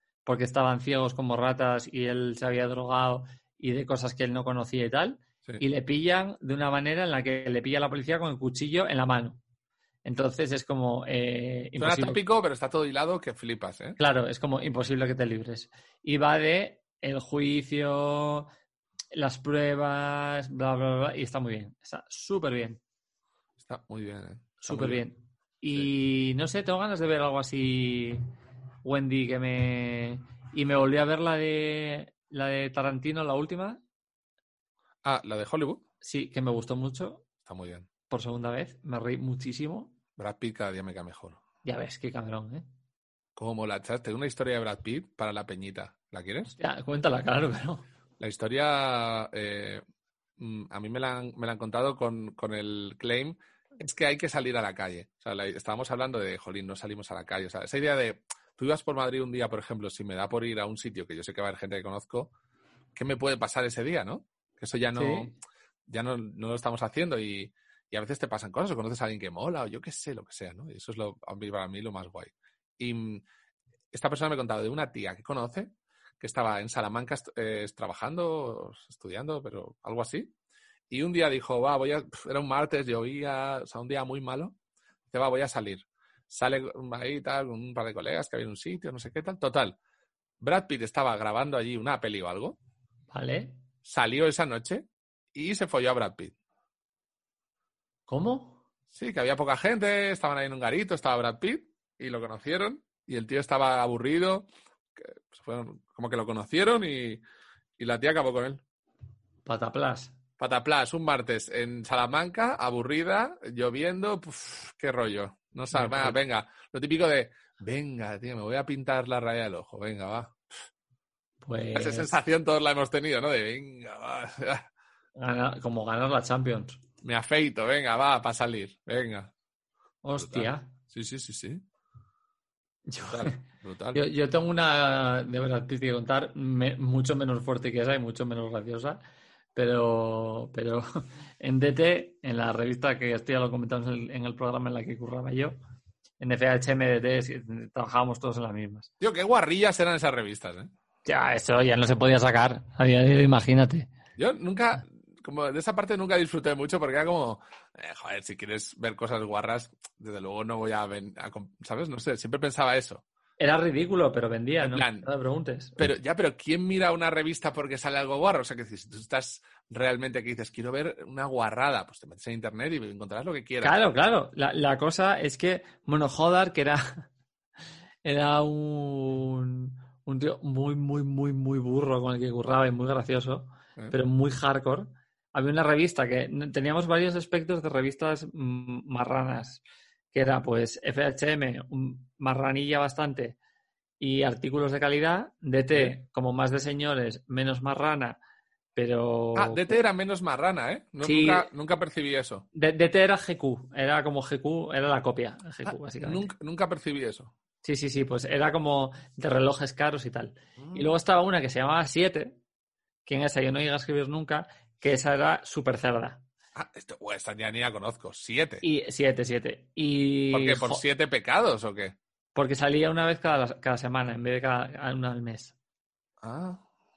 porque estaban ciegos como ratas y él se había drogado y de cosas que él no conocía y tal Sí. y le pillan de una manera en la que le pilla a la policía con el cuchillo en la mano Entonces es como eh, Suena imposible. tópico, pero está todo hilado que flipas, ¿eh? Claro, es como imposible que te libres. Y va de el juicio, las pruebas, bla, bla, bla, y está muy bien. Está súper bien, Está muy bien, ¿eh? Está muy súper bien. Y no sé, tengo ganas de ver algo así, Wendy, que me... Y me volví a ver la de, la de Tarantino, la última, Ah, la de Hollywood. sí, que me gustó mucho, Está muy bien. por segunda vez, me reí muchísimo. Brad Pitt cada día me cae mejor. Ya ves, qué cabrón, ¿eh? Como la echaste? Una historia de Brad Pitt para la peñita. ¿La quieres? Ya, cuéntala, claro, claro. La historia... eh, mm, a mí me la han, me la han contado con, con el claim es que hay que salir a la calle. O sea, la- estábamos hablando de, jolín, no salimos a la calle. O sea, esa idea de, tú ibas por Madrid un día, por ejemplo, si me da por ir a un sitio que yo sé que va a haber gente que conozco, ¿qué me puede pasar ese día, no? Que eso ya no, Sí. ya no, no lo estamos haciendo y, y a veces te pasan cosas o conoces a alguien que mola o yo qué sé, lo que sea, ¿no? Y eso es lo, a mí- para mí lo más guay. Y mm, esta persona me ha contado de una tía que conoce que estaba en Salamanca est- eh, trabajando, estudiando, pero algo así. Y un día dijo, va, voy a... pf, Era un martes, llovía, o sea, un día muy malo. Dice, va, voy a salir. Sale ahí tal, con un par de colegas que había en un sitio, no sé qué tal. Total, Brad Pitt estaba grabando allí una peli o algo. ¿Vale? Salió esa noche y se folló a Brad Pitt. ¿Cómo? Sí, que había poca gente, estaban ahí en un garito, estaba Brad Pitt y lo conocieron y el tío estaba aburrido, que, pues, fueron- como que lo conocieron y, y la tía acabó con él. Pataplas. Pataplas, un martes en Salamanca, aburrida, lloviendo, puf, qué rollo. No sabes, Venga, va, venga, lo típico de, venga, tío, me voy a pintar la raya del ojo, venga, va. Pues... Esa sensación todos la hemos tenido, ¿no? De, venga, va, Ganar- como ganar la Champions. me afeito, venga, va, para salir, venga. Hostia. Sí, sí, sí, sí, Yo, brutal, brutal. yo- yo tengo una de verdad que contar me- mucho menos fuerte que esa y mucho menos graciosa. Pero, pero en DT, en la revista que esto ya lo comentamos en el, en el programa en la que curraba yo, en FHM DT es que trabajábamos todos en las mismas. Tío, qué guarrillas eran esas revistas, ¿eh? Ya, eso ya no se podía sacar. A día de hoy, imagínate. Yo nunca, como de esa parte nunca disfruté mucho porque era como, eh, joder, si quieres ver cosas guarras, desde luego no voy a, ven- a comp- ¿sabes? No sé, siempre pensaba eso. Era ridículo, pero vendía, En ¿no? plan- No me preguntes. Pero ya, pero ¿quién mira una revista porque sale algo guarro? O sea, que si tú estás realmente que dices, quiero ver una guarrada, pues te metes en internet y encontrarás lo que quieras. Claro, claro. La, la cosa es que Mono Jodar, que era, era un, un tío muy, muy, muy, muy burro con el que curraba y muy gracioso, ¿Eh? pero muy hardcore. Había una revista que teníamos varios aspectos de revistas mm, marranas, que era pues FHM, un- marranilla bastante, y artículos de calidad, DT, ¿Eh? como más de señores, menos marrana, pero... Ah, DT era menos marrana, ¿eh? No, Sí. nunca, nunca percibí eso. D- DT era GQ, era como GQ, era la copia, GQ, Ah, básicamente. nunca, nunca percibí eso. Sí, sí, sí, pues era como de relojes caros y tal. Mm. Y luego estaba una que se llamaba 7, que en esa yo no llegué a escribir nunca, que esa era súper cerda. Ah, esto, buah, esta ya ni la conozco. Siete. Y 7, 7. Y... ¿Por qué? ¿Por jo- siete pecados o qué? Porque salía una vez cada, cada semana, en vez de cada una al mes. Ah,